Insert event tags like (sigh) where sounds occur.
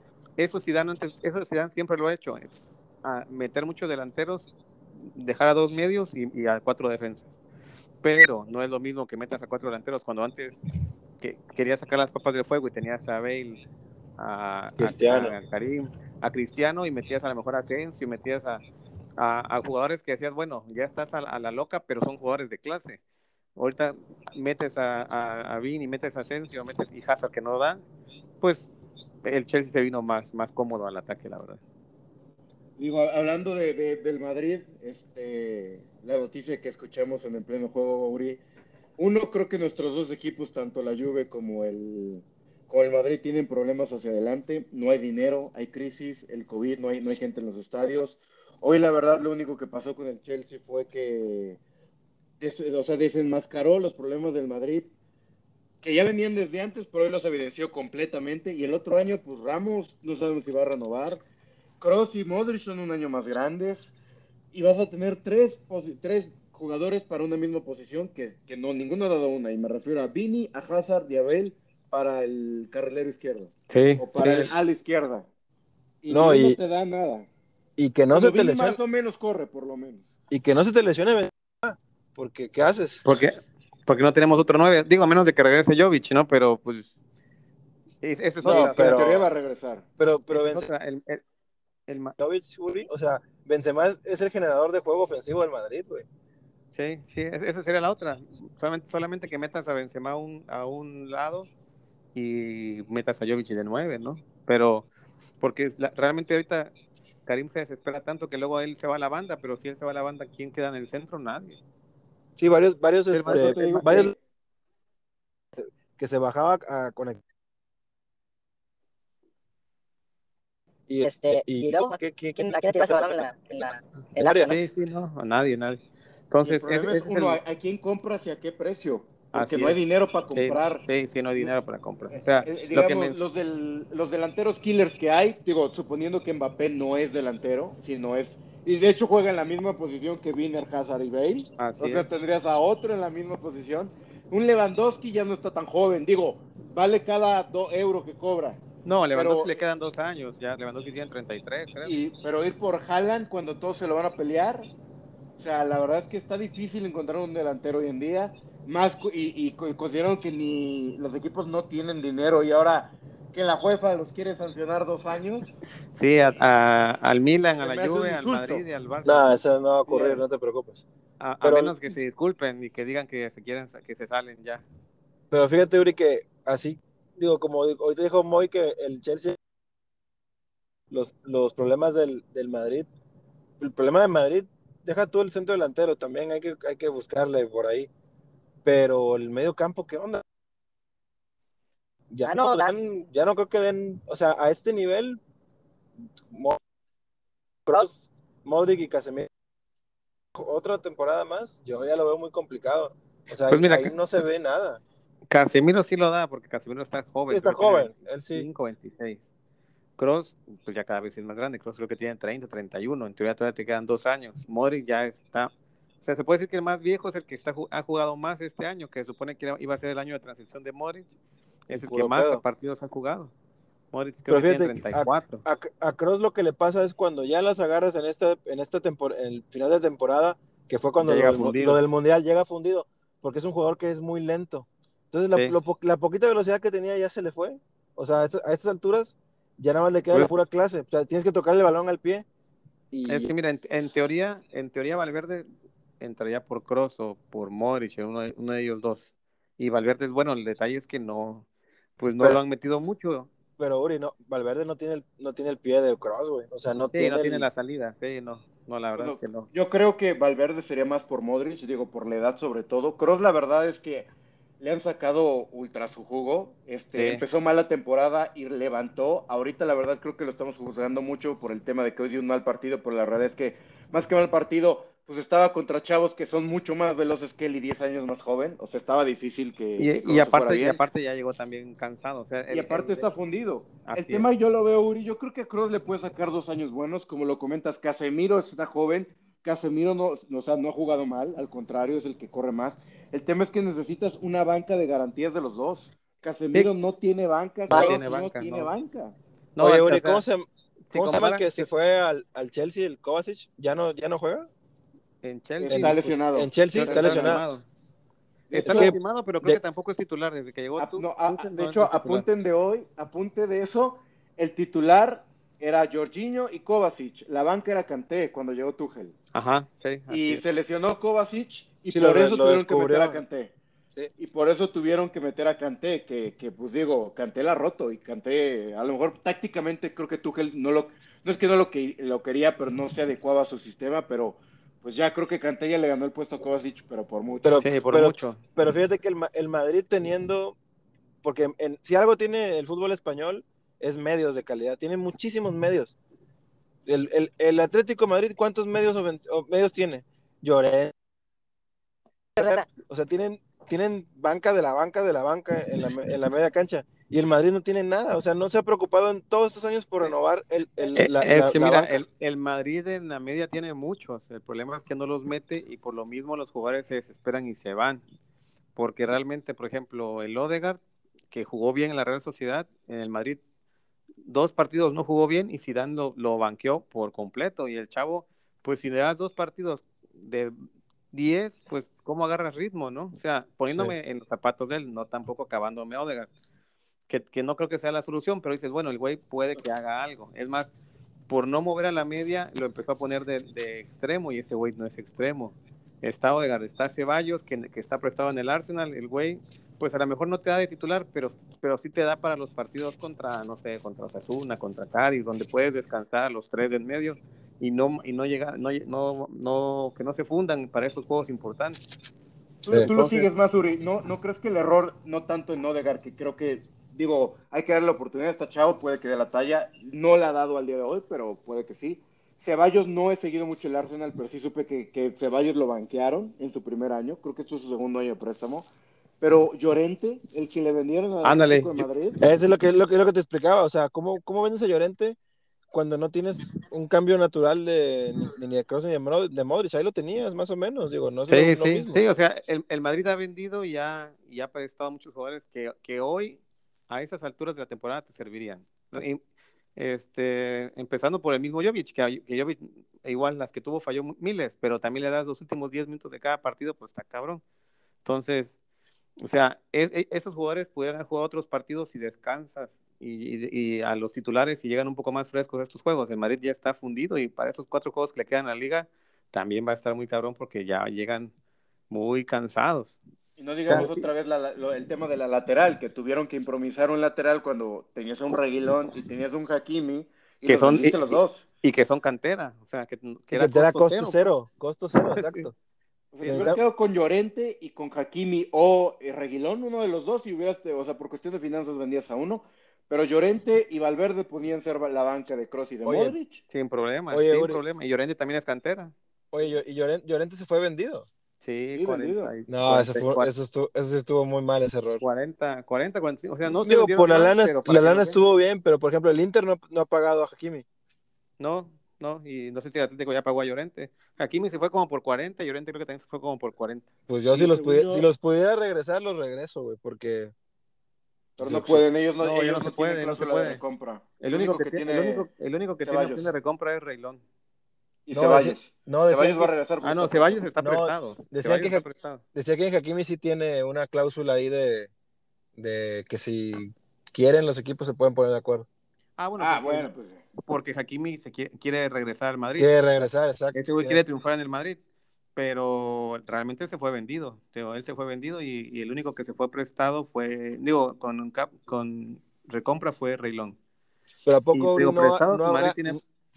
eso Zidane antes, eso Zidane siempre lo ha hecho, es, a meter muchos delanteros, dejar a dos medios y, y a cuatro defensas. Pero no es lo mismo que metas a cuatro delanteros cuando antes que quería sacar las papas del fuego y tenías a Bale, a, Cristiano. a Karim, a Cristiano y metías a lo mejor a Asensio, metías a, a, a jugadores que decías, bueno, ya estás a, la- a la loca, pero son jugadores de clase. Ahorita metes a, a, a Vini, metes a Asensio, metes y Hazard que no da, pues el Chelsea se vino más, más cómodo al ataque, la verdad. Digo, hablando de, de- del Madrid, este, la noticia que escuchamos en el pleno juego, Uri, uno creo que nuestros dos equipos, tanto la Juve como el, como el Madrid, tienen problemas hacia adelante, no hay dinero, hay crisis, el COVID, no hay, no hay gente en los estadios. Hoy la verdad lo único que pasó con el Chelsea fue que, o sea, desenmascaró los problemas del Madrid, que ya venían desde antes, pero hoy los evidenció completamente. Y el otro año, pues Ramos, no sabemos si va a renovar. Kroos y Modric son un año más grandes. Y vas a tener tres, posi- tres jugadores para una misma posición, que, que no, ninguno ha dado una. Y me refiero a Vini, a Hazard y a Bale para el carrilero izquierdo. Sí, O para sí. el ala izquierda. Y No, no, y- te da nada. Y que no se te lesione, más o menos corre, por lo menos. y que no se te lesione porque ¿qué haces? Porque, porque no tenemos otro nueve. Digo, a menos de que regrese Jovic, ¿no? Pero pues. es- Eso es No, otra. Pero- teoría va a regresar. Pero, pero es Benzema, otra. El- el- el ma- Uri, o sea, Benzema es, es el generador de juego ofensivo del Madrid, güey. Sí, sí, es- esa sería la otra. Solamente, solamente que metas a Benzema a un, a un lado y metas a Jovic de nueve, ¿no? Pero, porque es la- realmente ahorita Karim se desespera tanto que luego él se va a la banda, pero si él se va a la banda, ¿quién queda en el centro? Nadie. Sí, varios, varios, este, varios que- que se bajaba a conectar. Y, Este, y, y luego, ¿qué- qué- ¿Quién, qué- ¿A quién le balón en la, en la, área, ¿no? Sí, sí, no, a nadie, nadie. Entonces, el problema ese- es, ese es uno, el- ¿a, quién compras y a qué precio? Porque Así no hay es. dinero para comprar. Sí, sí, no hay dinero para comprar. O sea, Eh, lo que digamos, los, del- los delanteros killers que hay, digo, suponiendo que Mbappé no es delantero, sino es, y de hecho juega en la misma posición que Wiener, Hazard y Bale, Así o sea, es. tendrías a otro en la misma posición. Un Lewandowski ya no está tan joven, digo, vale cada do euro que cobra, No, a Lewandowski pero- le quedan dos años, ya Lewandowski tiene 33, creo. y, pero ir por Haaland cuando todos se lo van a pelear, o sea, la verdad es que está difícil encontrar un delantero hoy en día, más y, y co- consideraron que ni los equipos no tienen dinero y ahora que la UEFA los quiere sancionar dos años, Sí, a- a- al Milan, a la Juve, al. Madrid y al Barça. No, eso no va a ocurrir, no te preocupes. A, a Pero- menos que se disculpen y que digan que se quieren que se salen ya. Pero fíjate, Uri, que así, digo, como ahorita dijo Moy que el Chelsea, los, los problemas del, del Madrid, el problema de Madrid, deja tú el centro delantero, también hay que, hay que buscarle por ahí. Pero el medio campo, ¿qué onda? Ya Ah, no, no, dan- ya no creo que den, o sea, a este nivel, Kroos, Modric y Casemiro, otra temporada más, yo ya lo veo muy complicado. O sea, Pues mira ahí no se ve nada. Casemiro sí lo da, porque Casemiro está joven. Sí, está joven, él sí. 25, 26. Cross, pues ya cada vez es más grande. Cross creo que tiene 30, 31. En teoría todavía te quedan dos años. Modric ya está. O sea, se puede decir que el más viejo es el que está, ha jugado más este año, que se supone que iba a ser el año de transición de Modric. Es el que más partidos ha jugado. Pero creo que tiene que a- 34. A, a Cross lo que le pasa es cuando ya las agarras en esta, en esta tempor- en el final de temporada, que fue cuando lo, lo del mundial llega fundido, porque es un jugador que es muy lento. Entonces la, Sí. lo po- la poquita velocidad que tenía ya se le fue. O sea, a estas, a estas alturas ya nada más le queda la Pues- pura clase. O sea, tienes que tocarle el balón al pie. Y Es que mira, en, en teoría, en teoría Valverde entraría por Cross o por Modric, uno de, uno de ellos dos. Y Valverde es bueno, el detalle es que no, pues no Pero- lo han metido mucho. Pero Uri, no, Valverde no tiene el, no tiene el pie de Cross, güey. O sea, no Sí, tiene, no el- tiene la salida, sí, no, no, la verdad No, es que no. Yo creo que Valverde sería más por Modric, digo, por la edad sobre todo. Kroos, la verdad es que le han sacado ultra su jugo. Este, Sí. Empezó mal la temporada y levantó. Ahorita, la verdad, creo que lo estamos juzgando mucho por el tema de que hoy dio un mal partido, pero la verdad es que, más que mal partido, pues estaba contra chavos que son mucho más veloces que él y 10 años más joven. O sea, estaba difícil que. que Y, Kroos y aparte, y aparte ya llegó también cansado. o sea, Y el- aparte el- está fundido. El tema es. yo lo veo, Uri, yo creo que a Kroos le puede sacar dos años buenos, como lo comentas, Casemiro está joven, Casemiro no, no, o sea, no ha jugado mal, al contrario, es el que corre más. El tema es que necesitas una banca de garantías de los dos. Casemiro Sí. no tiene banca, No tiene no banca, tiene no. banca. No, Oye, o Uri, sea, ¿cómo se, cómo se llama el que se fue al, al Chelsea, el Kovacic? ¿Ya no, ¿Ya no juega? En Chelsea. Está lesionado. En Chelsea está lesionado. Está Es lesionado, pero creo de- que tampoco es titular desde que llegó Ah, tú. no, ah, de no hecho, apunten de hoy, apunte de eso, el titular era Jorginho y Kovacic, la banca era Kanté cuando llegó Tuchel. Ajá, sí. y es. se lesionó Kovacic y Sí, por lo- eso lo tuvieron que meter a. Kanté. Sí. Y por eso tuvieron que meter a Kanté, que, que pues digo, Kanté la ha roto y Kanté, a lo mejor tácticamente creo que Tuchel no lo, no es que no lo, que, lo quería, pero no se adecuaba a su sistema, pero pues ya creo que Kanté ya le ganó el puesto a Kovacic, pero por mucho. Pero, Sí, por pero- mucho. Pero fíjate que el, Ma- el Madrid teniendo, porque en- si algo tiene el fútbol español, es medios de calidad, tiene muchísimos medios. El, el, el Atlético de Madrid, ¿cuántos medios, ofens- o medios tiene? Lloré. O sea, tienen, tienen banca de la banca de la banca en la, en la media cancha. Y el Madrid no tiene nada. O sea, no se ha preocupado en todos estos años por renovar el, el- Eh, la, es que la mira, el, el Madrid en la media tiene muchos. El problema es que no los mete y por lo mismo los jugadores se desesperan y se van. Porque realmente, por ejemplo, el Odegaard, que jugó bien en la Real Sociedad, en el Madrid, dos partidos no jugó bien y Zidane lo, lo banqueó por completo. Y el chavo, pues si le das dos partidos de 10, pues cómo agarras ritmo, ¿no? O sea, poniéndome en los zapatos de él, no tampoco acabándome Odegaard. Que, que no creo que sea la solución, pero dices, bueno, el güey puede que haga algo. Es más, por no mover a la media, lo empezó a poner de, de extremo y ese güey no es extremo. Está Odegaard, está Ceballos, que, que está prestado en el Arsenal, el güey, pues a lo mejor no te da de titular, pero, pero sí te da para los partidos contra, no sé, contra Osasuna, contra Cádiz, donde puedes descansar los tres del medio y no, y no llegar, no, no, no, que no se fundan para esos juegos importantes. Tú, lo sigues más, Uri. ¿No, ¿No crees que el error, no tanto en Odegaard, que creo que, digo, hay que darle la oportunidad a esta chavo, puede que dé la talla, no la ha dado al día de hoy, pero puede que sí. Ceballos no he seguido mucho el Arsenal, pero sí supe que, que Ceballos lo banquearon en su primer año, creo que esto es su segundo año de préstamo. Pero Llorente, el que le vendieron al Ándale, de Madrid, Eso es lo que, lo, que, lo que te explicaba. O sea, ¿cómo, cómo vendes a Llorente cuando no tienes un cambio natural de ni, ni de Kroos ni de Mo- de Modric? Ahí lo tenías, más o menos. Digo, no sé. Sí, lo sí, mismo. sí, o sea, el, el Madrid ha vendido y ha, y ha prestado muchos jugadores que, que hoy, a esas alturas de la temporada, te servirían. Este, empezando por el mismo Jovic, que, que Jovic, igual las que tuvo falló miles, pero también le das los últimos 10 minutos de cada partido, pues está cabrón. Entonces, o sea, e- e- esos jugadores pudieran haber jugado otros partidos si descansas y, y- y a los titulares y llegan un poco más frescos a estos juegos. El Madrid ya está fundido y para esos cuatro juegos que le quedan a la liga también va a estar muy cabrón porque ya llegan muy cansados. Y no digamos sí. otra vez la- lo- el tema de la lateral, que tuvieron que improvisar un lateral cuando tenías un Reguilón y tenías un Hakimi, y Que los son- y- los dos. Y que son cantera, o sea, que, que Sí, era da costo costo cero. cero. Costo cero, (laughs) exacto. O sea, quedado con Llorente y con Hakimi o eh, Reguilón, uno de los dos, y hubieras, o sea, por cuestión de finanzas vendías a uno, pero Llorente y Valverde podían ser la banca de Kroos y de Oye, Modric. Sin problema, Oye, sin Uri. problema. Y Llorente también es cantera. Oye, y Llorente, Llorente se fue vendido. Sí, Sí, 40, vendido. y No, eso, fue, 44, eso, estuvo, eso sí estuvo muy mal ese error. 40, 40, 45. O sea, no se Digo, vendieron por la lana, la lana estuvo bien, pero por ejemplo, el Inter no, no ha pagado a Hakimi. No, no, y no sé si el Atlético ya pagó a Llorente. Hakimi se fue como por 40, Llorente creo que también se fue como por 40. Pues yo Sí, si, los pudiera, yo- si los pudiera regresar, los regreso, güey, porque Pero no sí. pueden, ellos no, No, ellos no no se tienen puede, no se cláusula puede. de recompra. El único que, tiene, el único, que tiene opción de recompra es Reilón. Y No, Ceballos. no, decían Ceballos va a que, regresar. Ah, no, Ceballos está No, prestado. decían Ceballos que está prestado. decía que Hakimi sí tiene una cláusula ahí de, de que si quieren los equipos se pueden poner de acuerdo. Ah, bueno, Ah, porque, bueno, pues. porque Hakimi se quiere, quiere regresar al Madrid. Quiere regresar, exacto. Ese güey quiere triunfar en el Madrid, pero realmente él se fue vendido. Digo, Él se fue vendido y, y el único que se fue prestado fue, digo, con, cap- con recompra fue Reilón. Pero a Y, poco digo, no, prestado, no habrá, tiene-